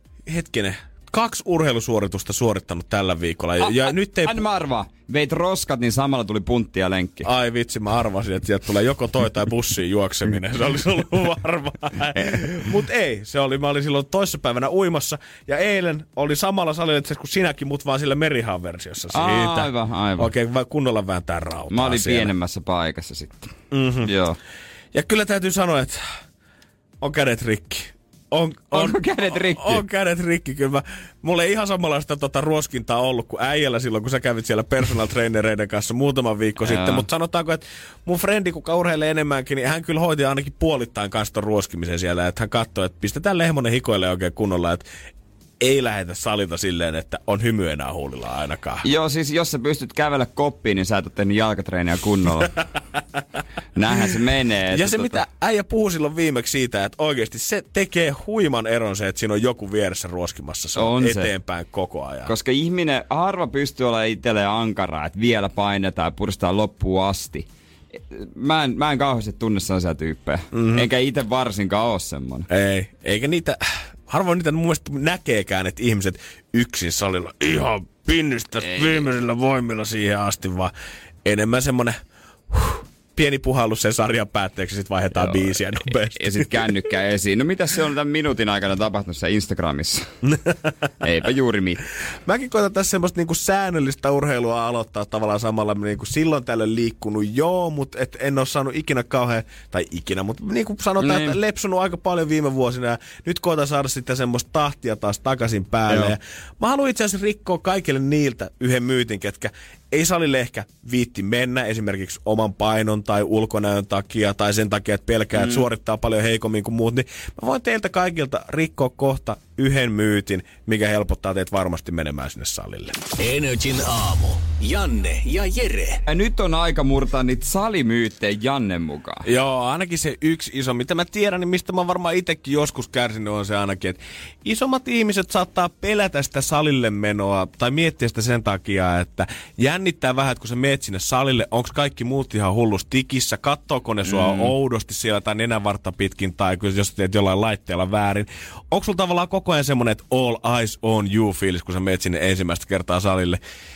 hetkinen, kaksi urheilusuoritusta suorittanut tällä viikolla. Ja, ja nyt ei... Anna mä arvaa. Veit roskat, niin samalla tuli puntti ja lenkki. Ai vitsi, mä arvasin, että sieltä tulee joko toi tai bussiin juokseminen. Se olisi ollut varma. Mut ei, se oli, mä olin silloin toissapäivänä uimassa. Ja eilen oli samalla salilla asiassa kuin sinäkin, mutta vaan sillä merihaan versiossa siitä. Aivan, aivan. Oikein kunnolla vääntää rautaa Mä olin siellä. pienemmässä paikassa sitten. Mm-hmm. Joo. Ja kyllä täytyy sanoa, että on kädet rikki. On, on, Onko kädet rikki? On, on kädet rikki, kyllä. Mä, mulla ei ihan samanlaista tota, ruoskintaa ollut kuin äijällä silloin, kun sä kävit siellä personal trainereiden kanssa muutama viikko Joo. sitten. Mutta sanotaanko, että mun frendi, kuka urheilee enemmänkin, niin hän kyllä hoiti ainakin puolittain kanssa ruoskimisen siellä. Että hän katsoi, että pistetään lehmonen hikoille oikein kunnolla, että ei lähetä salilta silleen, että on hymy enää huulilla ainakaan. Joo, siis jos sä pystyt kävellä koppiin, niin sä et ole tehnyt jalkatreeniä kunnolla. Näinhän se menee. Ja se, tota- mitä äijä puhui silloin viimeksi siitä, että oikeasti se tekee huiman eron se, että siinä on joku vieressä ruoskimassa. Se on, On se. eteenpäin koko ajan. Koska ihminen, harva pystyy olemaan itselleen ankaraa, että vielä painetaan ja puristaa loppuun asti. Mä en, mä en kauheasti tunne sellaisia tyyppejä. Mm-hmm. Enkä itse varsinkaan ole semmonen. Ei, eikä niitä, harvoin niitä mun mielestä näkeekään, että ihmiset yksin salilla ihan pinnistä viimeisillä voimilla siihen asti, vaan enemmän semmonen huh, pieni puhallus sen sarjan päätteeksi, sit vaihdetaan biisiä nopeasti. Ja sitten kännykkä esiin. No mitä se on tämän minuutin aikana tapahtunut siellä Instagramissa? Eipä juuri mitään. Mäkin koitan tässä semmoista niinku säännöllistä urheilua aloittaa tavallaan samalla niinku silloin tällöin liikkunut, joo, mutta et en ole saanut ikinä kauhean, tai ikinä, mutta niinku sanotaan, Niin. että lepsunut aika paljon viime vuosina ja nyt koitan saada sitten semmoista tahtia taas takaisin päälle. Joo. Ja mä haluan itse asiassa rikkoa kaikille niiltä yhden myytin, ketkä ei salille ehkä viitti mennä esimerkiksi oman painon tai ulkonäön takia tai sen takia, että pelkää, että suorittaa paljon heikommin kuin muut, niin mä voin teiltä kaikilta rikkoa kohta yhden myytin, mikä helpottaa teitä varmasti menemään sinne salille. Energin aamu. Janne ja Jere. Ja nyt on aika murtaa niitä salimyyttejä Jannen mukaan. Joo, ainakin se yksi iso, mitä mä tiedän, niin mistä mä varmaan itsekin joskus kärsinyt, on se ainakin, että isommat ihmiset saattaa pelätä sitä salille menoa tai miettiä sitä sen takia, että jännittää vähän, että kun sä meet sinne salille, onko kaikki muut ihan hullus tikissä, kattooko ne sua mm. oudosti siellä tai nenänvartta pitkin tai jos teet jollain laitteella väärin. Onko sulla tavallaan koko ajan semmonen, että all eyes on you fiilis, kun sä meet sinne ensimmäistä kertaa salille.